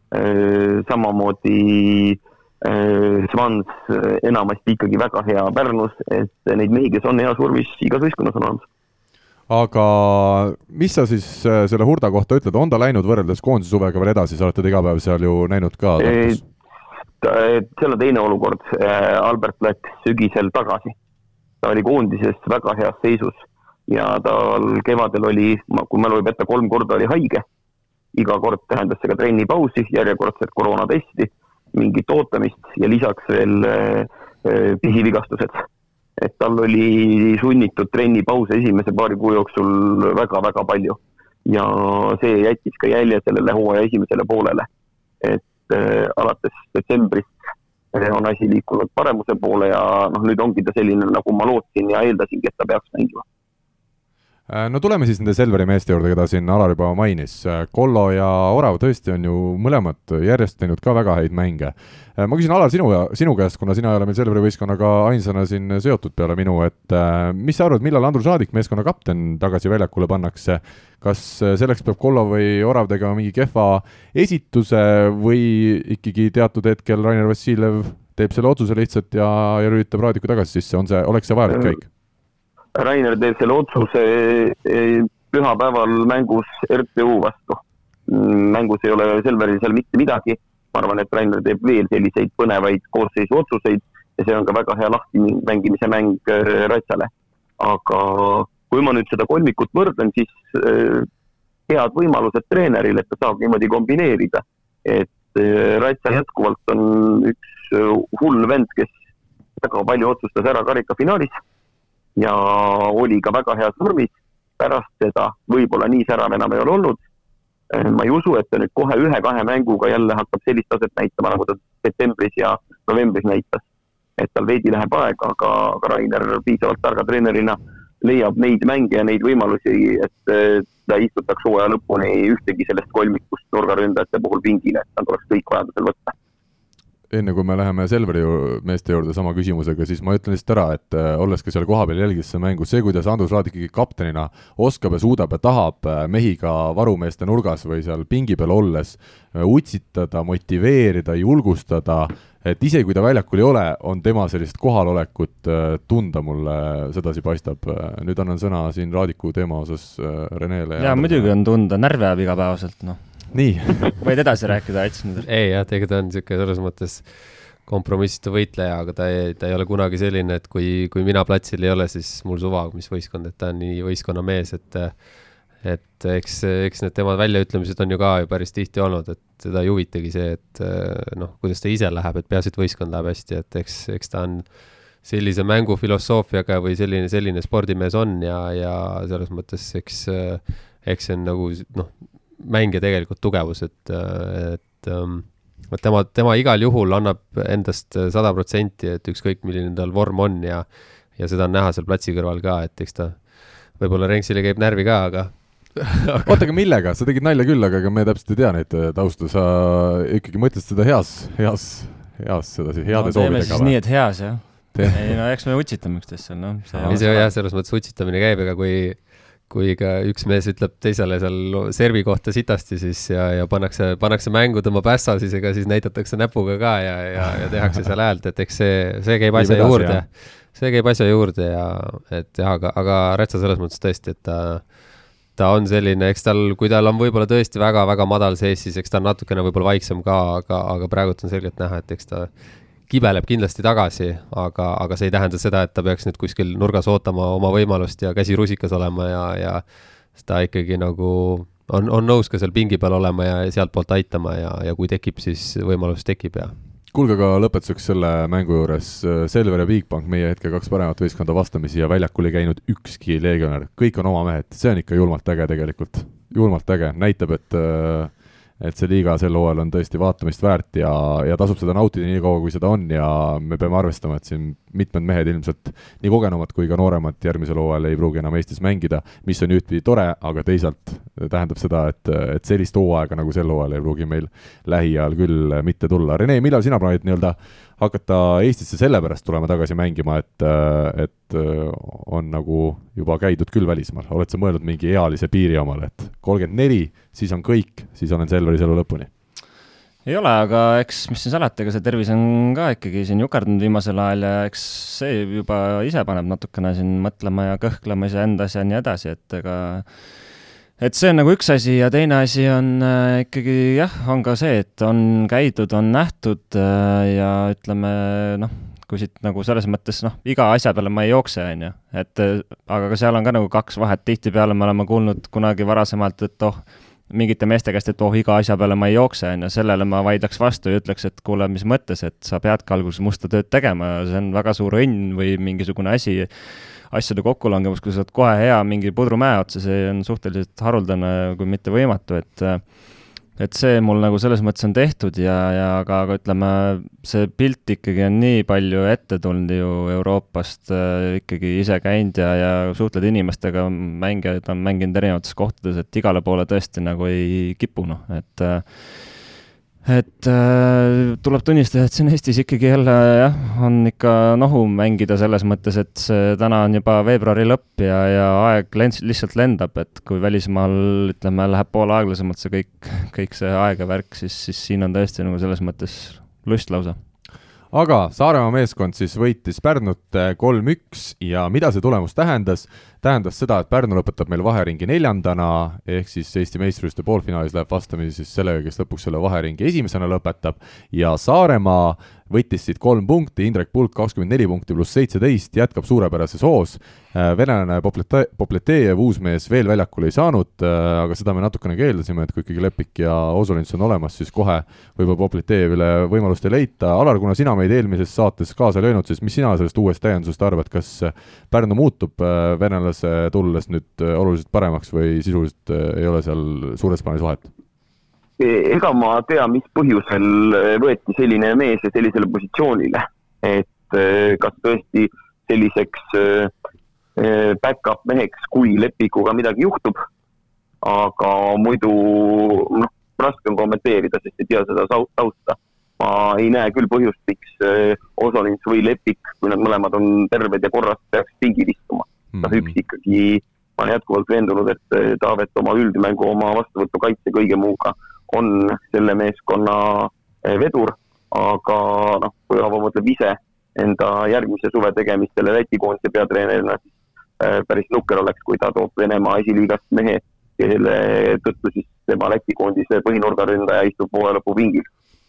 samamoodi Svans enamasti ikkagi väga hea Pärnus, et neid mehi, kes on heas vormis, igas võistkonnas on olemas aga mis sa siis äh, selle Hurda kohta ütled, on ta läinud võrreldes koondise suvega veel edasi, sa oled teda iga päev seal ju näinud ka seal on teine olukord, äh, Albert läks sügisel tagasi. ta oli koondises väga heas seisus ja tal kevadel oli, kui mälu ei peta, kolm korda oli haige. iga kord tähendas see ka trennipausi, järjekordset koroonatesti, mingit ootamist ja lisaks veel äh, pisivigastused et tal oli sunnitud trennipause esimese paari kuu jooksul väga-väga palju. ja see jättis ka jälje sellele hooaja esimesele poolele. et äh, alates detsembrist äh, on asi liikunud paremuse poole ja noh, nüüd ongi ta selline, nagu ma lootsin ja eeldasingi, et ta peaks mängima no tuleme siis nende Selveri meeste juurde, keda siin Alar juba mainis. Äh, Kollo ja Orav tõesti on ju mõlemad järjest teinud ka väga häid mänge. Äh, ma küsin, Alar, sinu, sinu käest, kuna sina ei ole meil Selveri võistkonnaga ainsana siin seotud peale minu, et mis sa arvad, millal Andrus Aadik, meeskonna kapten, tagasi väljakule pannakse? kas selleks peab Kollo või Orav tegema mingi kehva esituse või ikkagi teatud hetkel Rainer Vassiljev teeb selle otsuse lihtsalt ja, ja lülitab Raadiku tagasi sisse, on see, oleks see vajalik käik? Rainer teeb selle otsuse e, pühapäeval mängus RTU vastu. mängus ei ole Selveril seal mitte midagi. ma arvan, et Rainer teeb veel selliseid põnevaid koosseisu otsuseid ja see on ka väga hea lahti mängimise mäng e, Ratsale. aga kui ma nüüd seda kolmikut võrdlen, siis head võimalused treeneril, et ta saab niimoodi kombineerida. et Ratsa jätkuvalt on üks hull vend, kes väga palju otsustas ära karikafinaalis ja oli ka väga heas vormis. pärast seda võib-olla nii särav enam ei ole olnud. Eh, ma ei usu, et ta nüüd kohe ühe-kahe mänguga jälle hakkab sellist taset näitama, nagu ta septembris ja novembris näitas. et tal veidi läheb aega, aga, aga Rainer piisavalt targa treenerina leiab neid mänge ja neid võimalusi, et eh, ta istutaks hooaja lõpuni ühtegi sellest kolmikust nurgaründajate puhul pingile, et ta tuleks kõik vajadusel võtta enne kui me läheme Selveri meeste juurde sama küsimusega, siis ma ütlen lihtsalt ära, et äh, olles ka seal kohapeal jälgis seda mängu, see, kuidas Andrus Raad ikkagi kaptenina oskab ja suudab ja tahab äh, mehi ka varumeeste nurgas või seal pingi peal olles äh, utsitada, motiveerida, julgustada, et isegi kui ta väljakul ei ole, on tema sellist kohalolekut tunda, mulle sedasi paistab. nüüd annan sõna siin Raadiku teema osas Renele. jaa, muidugi on tunda, närv jääb igapäevaselt, noh nii võid edasi rääkida, Ats nüüd. ei jah, tegelikult ta on niisugune selles mõttes kompromissitu võitleja, aga ta ei, ta ei ole kunagi selline, et kui, kui mina platsil ei ole, siis mul suva, mis võistkond, et ta on nii võistkonnamees, et et eks, eks need tema väljaütlemised on ju ka ju päris tihti olnud, et teda ei huvitagi see, et noh, kuidas ta ise läheb, et peaasi, et võistkond läheb hästi, et eks, eks ta on sellise mängufilosoofiaga või selline, selline spordimees on ja, ja selles mõttes eks, eks see on nagu noh, mängija tegelikult tugevus, et, et ähm, et tema, tema igal juhul annab endast sada protsenti, et ükskõik, milline tal vorm on ja, ja seda on näha seal platsi kõrval ka, et eks ta võib-olla Renksile käib närvi ka, aga oota, aga millega, sa tegid nalja küll, aga ega me täpselt ei tea neid taustu, sa ikkagi mõtled seda heas, heas, heas sedasi, heade no, soovidega või? nii, et heas, jah. ei no eks me utsitame üksteist seal, noh. ei, see jah, selles mõttes utsitamine käib, ega kui kui ka üks mees ütleb teisele seal servi kohta sitasti, siis ja, ja pannakse, pannakse mängu, tõmbab ässa, siis ega siis näidatakse näpuga ka ja, ja, ja tehakse seal häält, et eks see, see käib asja juurde. see käib asja juurde ja et jah, aga, aga Rätsa selles mõttes tõesti, et ta, ta on selline, eks tal, kui tal on võib-olla tõesti väga-väga madal sees, siis eks ta on natukene võib-olla vaiksem ka, aga, aga praegult on selgelt näha, et eks ta kibeleb kindlasti tagasi, aga, aga see ei tähenda seda, et ta peaks nüüd kuskil nurgas ootama oma võimalust ja käsi rusikas olema ja, ja ta ikkagi nagu on, on nõus ka seal pingi peal olema ja sealtpoolt aitama ja, ja kui tekib, siis võimalus tekib ja. Kuulge, aga lõpetuseks selle mängu juures, Selver ja Bigbank, meie hetke kaks paremat võistkonda vastamisi ja väljakul ei käinud ükski legionär, kõik on oma mehed, see on ikka julmalt äge tegelikult, julmalt äge, näitab, et äh, et see liiga sel hooajal on tõesti vaatamist väärt ja, ja tasub seda nautida nii kaua, kui seda on ja me peame arvestama, et siin mitmed mehed ilmselt, nii kogenumad kui ka nooremad, järgmisel hooajal ei pruugi enam Eestis mängida, mis on ühtpidi tore, aga teisalt tähendab seda, et, et sellist hooaega nagu sel hooajal ei pruugi meil lähiajal küll mitte tulla. Rene, millal sina plaanid nii-öelda hakata Eestisse sellepärast tulema tagasi mängima, et, et on nagu juba käidud küll välismaal, oled sa mõelnud mingi ealise piiri omale, et kolmkümmend neli, siis on kõik, siis olen Selveris elu lõpuni? ei ole, aga eks, mis siin salata, ega see tervis on ka ikkagi siin jukerdanud viimasel ajal ja eks see juba ise paneb natukene siin mõtlema ja kõhklema iseendas ja nii edasi, et ega et see on nagu üks asi ja teine asi on äh, ikkagi jah, on ka see, et on käidud, on nähtud äh, ja ütleme noh, kui siit nagu selles mõttes noh, iga asja peale ma ei jookse, on ju, et äh, aga ka seal on ka nagu kaks vahet, tihtipeale me oleme kuulnud kunagi varasemalt, et oh, mingite meeste käest, et oh, iga asja peale ma ei jookse, on ju, sellele ma vaidleks vastu ja ütleks, et kuule, mis mõttes, et sa peadki alguses musta tööd tegema, see on väga suur õnn või mingisugune asi asjade kokkulangemus, kui sa oled kohe hea mingi pudrumäe otsa, see on suhteliselt haruldane, kui mitte võimatu, et et see mul nagu selles mõttes on tehtud ja, ja aga, aga ütleme, see pilt ikkagi on nii palju ette tulnud ju Euroopast äh, ikkagi ise käinud ja, ja suhtled inimestega, mängijad on mänginud erinevates kohtades, et igale poole tõesti nagu ei kipu, noh, et äh, et äh, tuleb tunnistada, et siin Eestis ikkagi jälle jah, on ikka nohu mängida selles mõttes, et täna on juba veebruari lõpp ja, ja aeg lens, lihtsalt lendab, et kui välismaal ütleme, läheb poole aeglasemalt see kõik, kõik see aeg ja värk, siis, siis siin on tõesti nagu selles mõttes lust lausa aga Saaremaa meeskond siis võitis Pärnut kolm-üks. Ja mida see tulemus tähendas? tähendas seda, et Pärnu lõpetab meil vaheringi neljandana, ehk siis Eesti meistrivõistluste poolfinaalis läheb vastamisi siis sellega, kes lõpuks selle vaheringi esimesena lõpetab. Ja Saaremaa võttis siit kolm punkti, Indrek Pulk kakskümmend neli punkti pluss seitseteist, jätkab suurepärases hoos. Äh, venelane Poplete-, Popletejev, uus mees, veel väljakule ei saanud, äh, aga seda me natukene keeldasime, et kui ikkagi Lepik ja Osolins on olemas, siis kohe võib-olla Popletejevile võimalust ei leita. Alar, kuna sina meid eelmises saates kaasa löönud, siis mis sina sellest uuest täiendusest arvad, kas Pärnu muutub äh, venelase tulles nüüd äh, oluliselt paremaks või sisuliselt äh, ei ole seal suures plaanis vahet? E, ega ma tea, mis põhjusel äh, võeti selline mees sellisele positsioonile, et kas tõesti selliseks back-up meheks, kui Lepikuga midagi juhtub. aga muidu noh, raske on kommenteerida, sest ei tea seda tausta. ma ei näe küll põhjust, miks Osolins või Lepik, kui nad mõlemad on terved ja korras, peaks pingil istuma noh, üks ikkagi, ma olen jätkuvalt veendunud, et eh, Taavet oma üldmängu, oma vastuvõtu kaitse kõige muuga on selle meeskonna eh, vedur, aga noh, kui Aavo mõtleb ise enda järgmise suve tegemistele Läti koondise peatreenerina, siis eh, päris nukker oleks, kui ta toob Venemaa esiliigast mehe, kelle tõttu siis tema Läti koondise põhinurgaründaja istub hooaja lõpu pingil